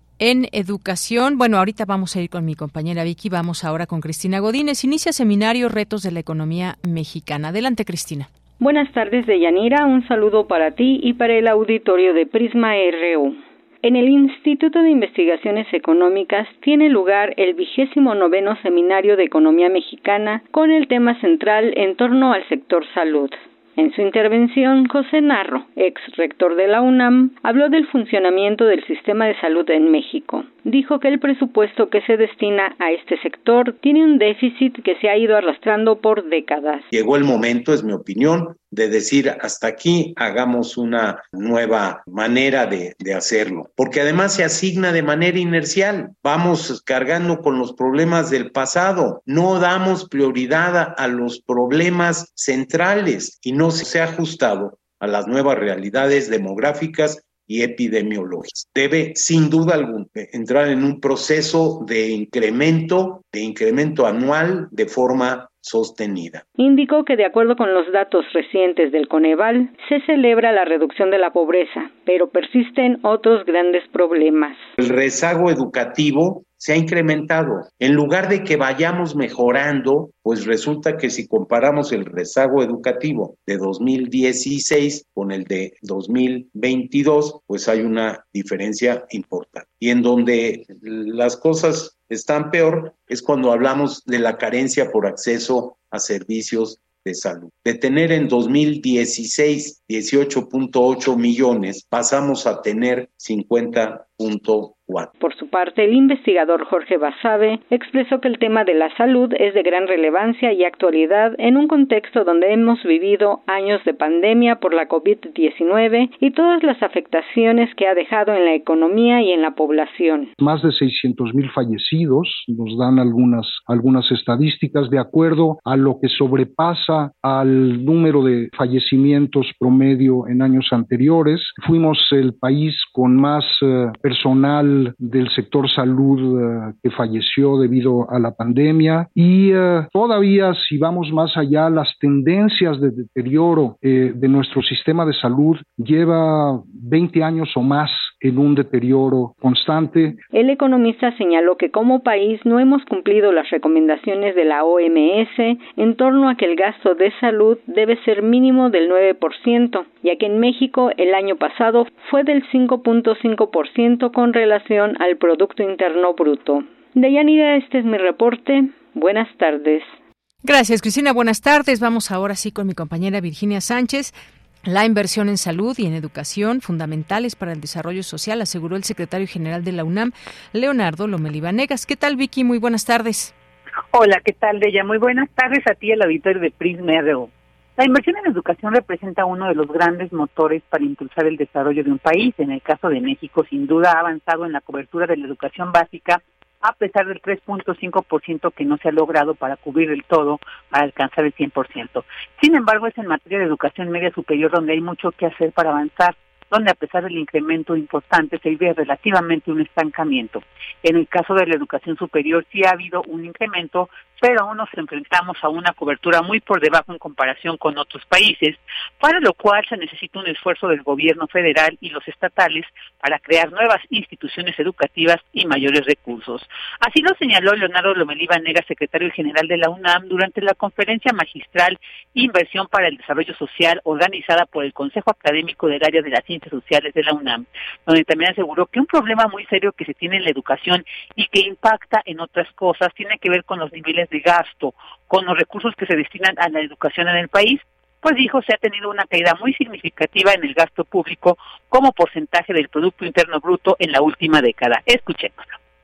en educación. Bueno, ahorita vamos a ir con mi compañera Vicky. Vamos ahora con Cristina Godínez. Inicia seminario Retos de la Economía Mexicana. Adelante, Cristina. Buenas tardes, Deyanira. Un saludo para ti y para el auditorio de Prisma RU. En el Instituto de Investigaciones Económicas tiene lugar el vigésimo noveno Seminario de Economía Mexicana con el tema central en torno al sector salud. En su intervención, José Narro, ex rector de la UNAM, habló del funcionamiento del sistema de salud en México. Dijo que el presupuesto que se destina a este sector tiene un déficit que se ha ido arrastrando por décadas. Llegó el momento, es mi opinión, de decir hasta aquí hagamos una nueva manera de, de, hacerlo, porque además se asigna de manera inercial, vamos cargando con los problemas del pasado, no damos prioridad a, a los problemas centrales y no se ha ajustado a las nuevas realidades demográficas y epidemiológicas. Debe, sin duda alguna, entrar en un proceso de incremento, de incremento anual de forma sostenida. Indicó que de acuerdo con los datos recientes del Coneval, se celebra la reducción de la pobreza, pero persisten otros grandes problemas. El rezago educativo se ha incrementado. En lugar de que vayamos mejorando, pues resulta que si comparamos el rezago educativo de 2016 con el de 2022, pues hay una diferencia importante. Y en donde las cosas están peor es cuando hablamos de la carencia por acceso a servicios de salud. De tener en 2016 18.8 millones, pasamos a tener 50.4 por su parte, el investigador Jorge Basabe expresó que el tema de la salud es de gran relevancia y actualidad en un contexto donde hemos vivido años de pandemia por la COVID-19 y todas las afectaciones que ha dejado en la economía y en la población. Más de 600 mil fallecidos, nos dan algunas, algunas estadísticas de acuerdo a lo que sobrepasa al número de fallecimientos promedio en años anteriores. Fuimos el país con más eh, personal del sector salud eh, que falleció debido a la pandemia y eh, todavía si vamos más allá las tendencias de deterioro eh, de nuestro sistema de salud lleva 20 años o más en un deterioro constante. El economista señaló que como país no hemos cumplido las recomendaciones de la OMS en torno a que el gasto de salud debe ser mínimo del 9%, ya que en México el año pasado fue del 5.5% con relación al Producto Interno Bruto. Deyanira, este es mi reporte. Buenas tardes. Gracias, Cristina. Buenas tardes. Vamos ahora sí con mi compañera Virginia Sánchez. La inversión en salud y en educación, fundamentales para el desarrollo social, aseguró el secretario general de la UNAM, Leonardo Lomelivanegas. ¿Qué tal, Vicky? Muy buenas tardes. Hola, ¿qué tal, Deya? Muy buenas tardes a ti, el auditorio de Prisma RU. La inversión en educación representa uno de los grandes motores para impulsar el desarrollo de un país. En el caso de México, sin duda ha avanzado en la cobertura de la educación básica a pesar del 3.5% que no se ha logrado para cubrir el todo, para alcanzar el 100%. Sin embargo, es en materia de educación media superior donde hay mucho que hacer para avanzar donde a pesar del incremento importante se vive relativamente un estancamiento. En el caso de la educación superior sí ha habido un incremento, pero aún nos enfrentamos a una cobertura muy por debajo en comparación con otros países, para lo cual se necesita un esfuerzo del gobierno federal y los estatales para crear nuevas instituciones educativas y mayores recursos. Así lo señaló Leonardo Lomelí Nega, secretario general de la UNAM, durante la conferencia magistral Inversión para el Desarrollo Social organizada por el Consejo Académico del Área de las Ciencias Sociales de la UNAM, donde también aseguró que un problema muy serio que se tiene en la educación y que impacta en otras cosas tiene que ver con los niveles de gasto con los recursos que se destinan a la educación en el país, pues dijo se ha tenido una caída muy significativa en el gasto público como porcentaje del Producto Interno Bruto en la última década. Escuchémoslo.